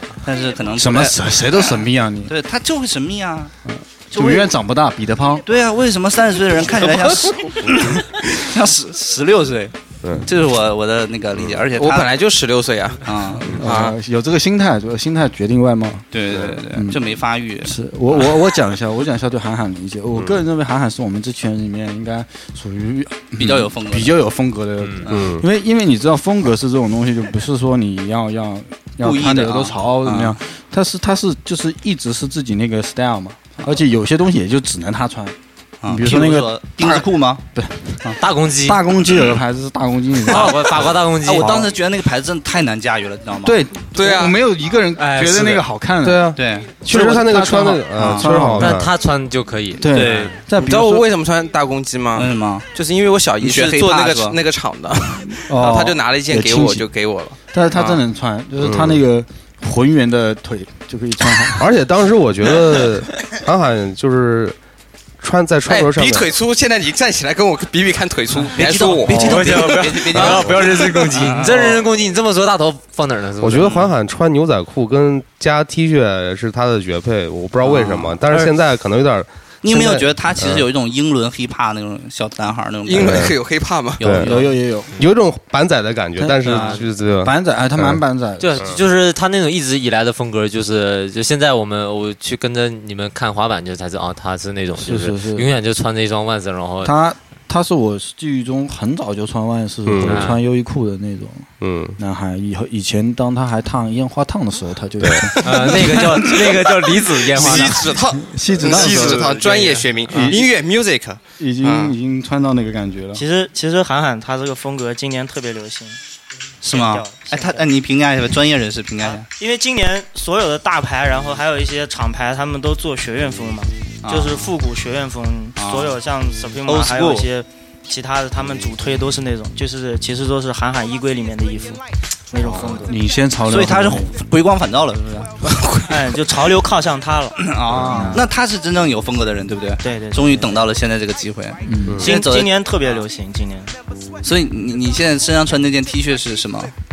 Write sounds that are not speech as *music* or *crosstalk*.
但是可能什么不太谁谁都神秘啊你！对他就会神秘啊，就永会远长不大，彼得潘。对啊，为什么三十岁的 *laughs* 人看起来像十 *laughs* 像十十六岁？嗯这是我我的那个理解，而且他嗯我本来就十六岁啊，啊、啊啊，有这个心态，心态决定外貌。对对对对，嗯就没发育，是我我我讲一下，我讲一下对韩寒的理解。我个人认为韩寒是我们这群人里面应该属于比较有风格的，比较有风格的，啊嗯因为因为你知道风格是这种东西，就不是说你要要要故意的穿的有多啊潮怎么样，他是他是就是一直是自己那个 style 嘛，而且有些东西也就只能他穿。啊，比如说那个丁字裤吗？大公鸡，大公鸡有个牌子是大公鸡，你知道法吗？国法国大公鸡啊，，我当时觉得那个牌子真的太难驾驭了，你知道吗？对对啊我没有一个人哎觉是得的那个好看的。 *laughs* 对啊，对，确实他那个穿的就是我啊，他确实好但看。他穿就可以。对对再你比知道如我说，嗯为什么穿大公鸡吗？为什么？就是因为我小姨你学是黑做那怕是个吧那个厂的，然哦后，他就拿了一件也给清我，晰就给我了。但是他真能穿，就是他那个浑圆的腿就可以穿 *laughs* 好。而且当时我觉得韩寒就是穿在穿哎着，上比面，腿粗，现在你站起来跟我比比看腿粗，你还说我？别激动，我别觉得别别激不要动，不要人身攻击，啊你这人身攻击，你这么说大头放哪儿呢？是不我是觉得韩寒穿牛仔裤跟加 T 恤是他的绝配，我不知道为什啊么，但是现在可能有点你有没有觉得他其实有一种英伦 hiphop 那种小男孩那种感觉？英 *laughs* 文有黑怕吗？有对有有也有有一种板仔的感觉对，但是啊就是板仔，哎，他蛮嗯板仔。对，就是他那种一直以来的风格，就是就现在我们我去跟着你们看滑板，就才知道哦，他是那种就是是是永远就穿着一双万斯，然后他他是我记忆中很早就穿万事、嗯不穿优衣库的那种嗯，男孩。以后以前当他还烫烟花烫的时候，他就呃那个叫那个叫离子烟花锡呢，纸烫，锡纸烫的锡时候纸烫，专业学名，嗯音乐 music。已啊经已经穿到那个感觉了。其实其实韩寒他这个风格今年特别流行，是吗？哎，他哎，你评价一下吧，专业人士评价一下。因为今年所有的大牌，然后还有一些厂牌，他们都做学院风嘛，就是复古学院风。啊所有像 Supreme Old 啊还 school 有一些其他的，他们主推都是那种，就是其实都是韩寒衣柜里面的 *laughs* 衣服那种风格。你先潮流，所以他是回光返照了，是不是？哎，就潮流靠向 *laughs* 他了。啊，那他是真正有风格的人，对不对？对对，对终于等到了现在这个机会，嗯现在今走在今，年特别流行，今年所以你你现在身上穿那件 T 恤是什么